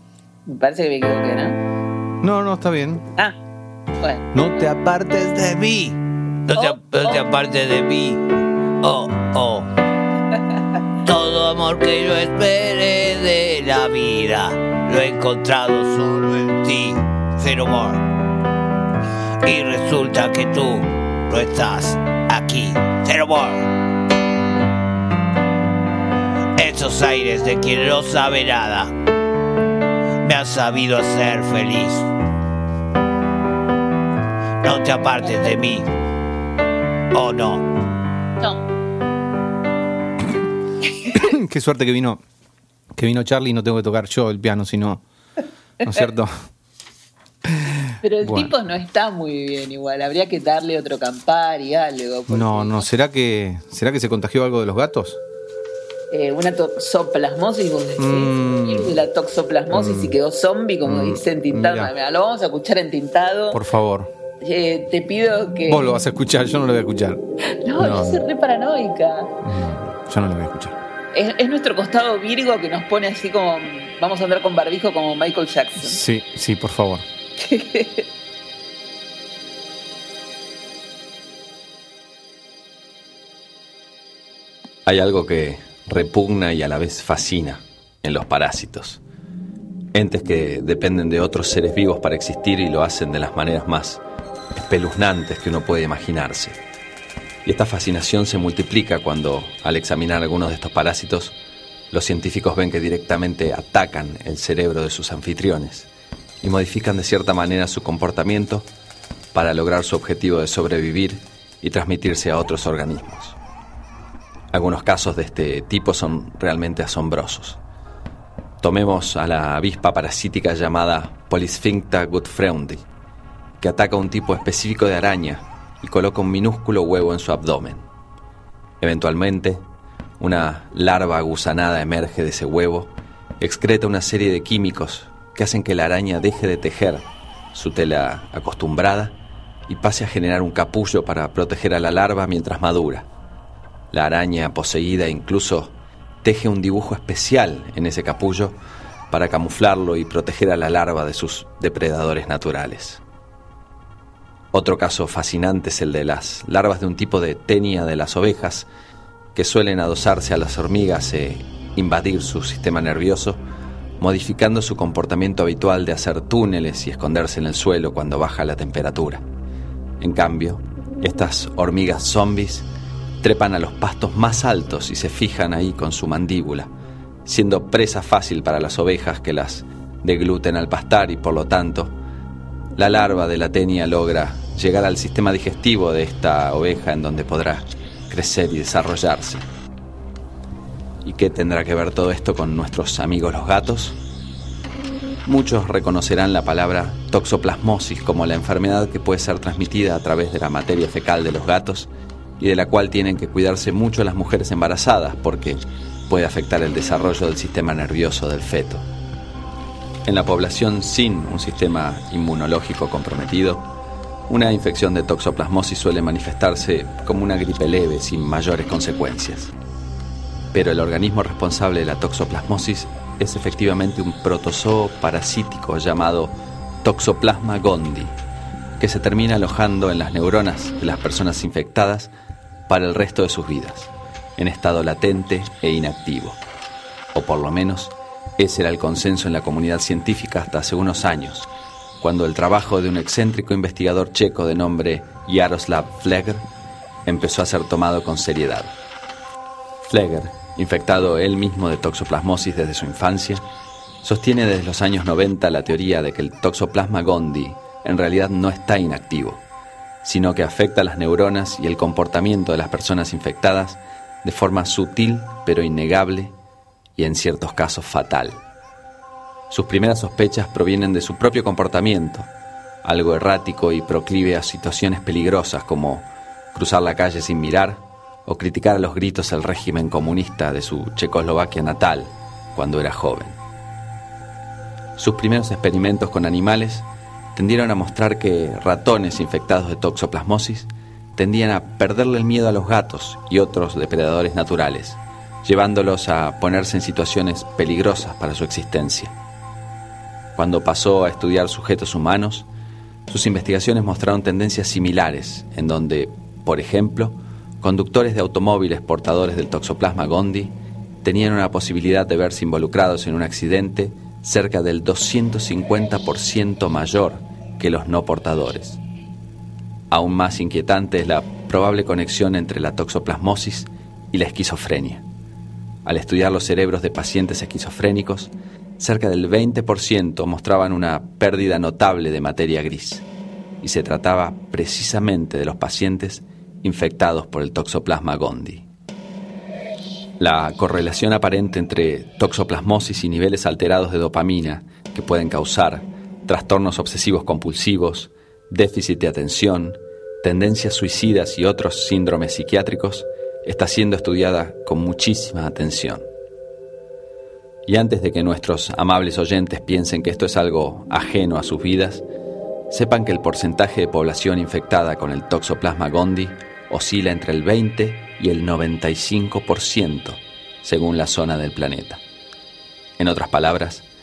Me parece que me equivoqué, ¿no? No, no, está bien. Ah, bueno. No te apartes de mí. No te, Oh, no te oh. apartes de mí. Oh, oh. Todo amor que yo esperé de la vida lo he encontrado solo en ti, Cero More. Y resulta que tú no estás aquí, Cero More. Esos aires de quien no sabe nada me han sabido hacer feliz. No te apartes de mí. Oh. No. Qué suerte que vino, que vino Charlie y no tengo que tocar yo el piano, sino, ¿no es cierto? Pero el Bueno. tipo no está muy bien igual. Habría que darle otro campar y algo. No, no, ¿será que, ¿será que se contagió algo de los gatos? eh, una toxoplasmosis, vos decís. Mm. La toxoplasmosis y quedó zombie, como Mm. dicen tintado. Mira. Mira, Lo vamos a escuchar en tintado. Por favor. Eh, te pido que. Vos lo vas a escuchar, yo no lo voy a escuchar. No, No. yo soy re paranoica. No, yo no lo voy a escuchar. Es, es nuestro costado Virgo que nos pone así como. Vamos a andar con barbijo como Michael Jackson. Sí, sí, por favor. Hay algo que repugna y a la vez fascina en los parásitos. Entes que dependen de otros seres vivos para existir y lo hacen de las maneras más espeluznantes que uno puede imaginarse. Y esta fascinación se multiplica cuando, al examinar algunos de estos parásitos, los científicos ven que directamente atacan el cerebro de sus anfitriones y modifican de cierta manera su comportamiento para lograr su objetivo de sobrevivir y transmitirse a otros organismos. Algunos casos de este tipo son realmente asombrosos. Tomemos a la avispa parasítica llamada Polysphincta gutfreundi, que ataca a un tipo específico de araña y coloca un minúsculo huevo en su abdomen. Eventualmente, una larva gusanada emerge de ese huevo, excreta una serie de químicos que hacen que la araña deje de tejer su tela acostumbrada y pase a generar un capullo para proteger a la larva mientras madura. La araña poseída incluso teje un dibujo especial en ese capullo para camuflarlo y proteger a la larva de sus depredadores naturales. Otro caso fascinante es el de las larvas de un tipo de tenia de las ovejas que suelen adosarse a las hormigas e invadir su sistema nervioso modificando su comportamiento habitual de hacer túneles y esconderse en el suelo cuando baja la temperatura. En cambio, estas hormigas zombies trepan a los pastos más altos y se fijan ahí con su mandíbula, siendo presa fácil para las ovejas que las degluten al pastar y por lo tanto la larva de la tenia logra llegar al sistema digestivo de esta oveja en donde podrá crecer y desarrollarse. ¿Y qué tendrá que ver todo esto con nuestros amigos los gatos? Muchos reconocerán la palabra toxoplasmosis como la enfermedad que puede ser transmitida a través de la materia fecal de los gatos y de la cual tienen que cuidarse mucho las mujeres embarazadas porque puede afectar el desarrollo del sistema nervioso del feto. En la población sin un sistema inmunológico comprometido, una infección de toxoplasmosis suele manifestarse como una gripe leve sin mayores consecuencias. Pero el organismo responsable de la toxoplasmosis es efectivamente un protozoo parasítico llamado Toxoplasma gondii, que se termina alojando en las neuronas de las personas infectadas para el resto de sus vidas, en estado latente e inactivo, o por lo menos ese era el consenso en la comunidad científica hasta hace unos años, cuando el trabajo de un excéntrico investigador checo de nombre Jaroslav Fleger empezó a ser tomado con seriedad. Fleger, infectado él mismo de toxoplasmosis desde su infancia, sostiene desde los años 90 la teoría de que el toxoplasma gondii en realidad no está inactivo, sino que afecta las neuronas y el comportamiento de las personas infectadas de forma sutil pero innegable y en ciertos casos fatal. Sus primeras sospechas provienen de su propio comportamiento, algo errático y proclive a situaciones peligrosas como cruzar la calle sin mirar o criticar a los gritos el régimen comunista de su Checoslovaquia natal cuando era joven. Sus primeros experimentos con animales tendieron a mostrar que ratones infectados de toxoplasmosis tendían a perderle el miedo a los gatos y otros depredadores naturales llevándolos a ponerse en situaciones peligrosas para su existencia. Cuando pasó a estudiar sujetos humanos, sus investigaciones mostraron tendencias similares, en donde, por ejemplo, conductores de automóviles portadores del toxoplasma Gondi tenían una posibilidad de verse involucrados en un accidente cerca del 250% mayor que los no portadores. Aún más inquietante es la probable conexión entre la toxoplasmosis y la esquizofrenia. Al estudiar los cerebros de pacientes esquizofrénicos, cerca del 20% mostraban una pérdida notable de materia gris, y se trataba precisamente de los pacientes infectados por el toxoplasma Gondi. La correlación aparente entre toxoplasmosis y niveles alterados de dopamina que pueden causar trastornos obsesivos compulsivos, déficit de atención, tendencias suicidas y otros síndromes psiquiátricos está siendo estudiada con muchísima atención. Y antes de que nuestros amables oyentes piensen que esto es algo ajeno a sus vidas, sepan que el porcentaje de población infectada con el toxoplasma Gondi oscila entre el 20 y el 95% según la zona del planeta. En otras palabras,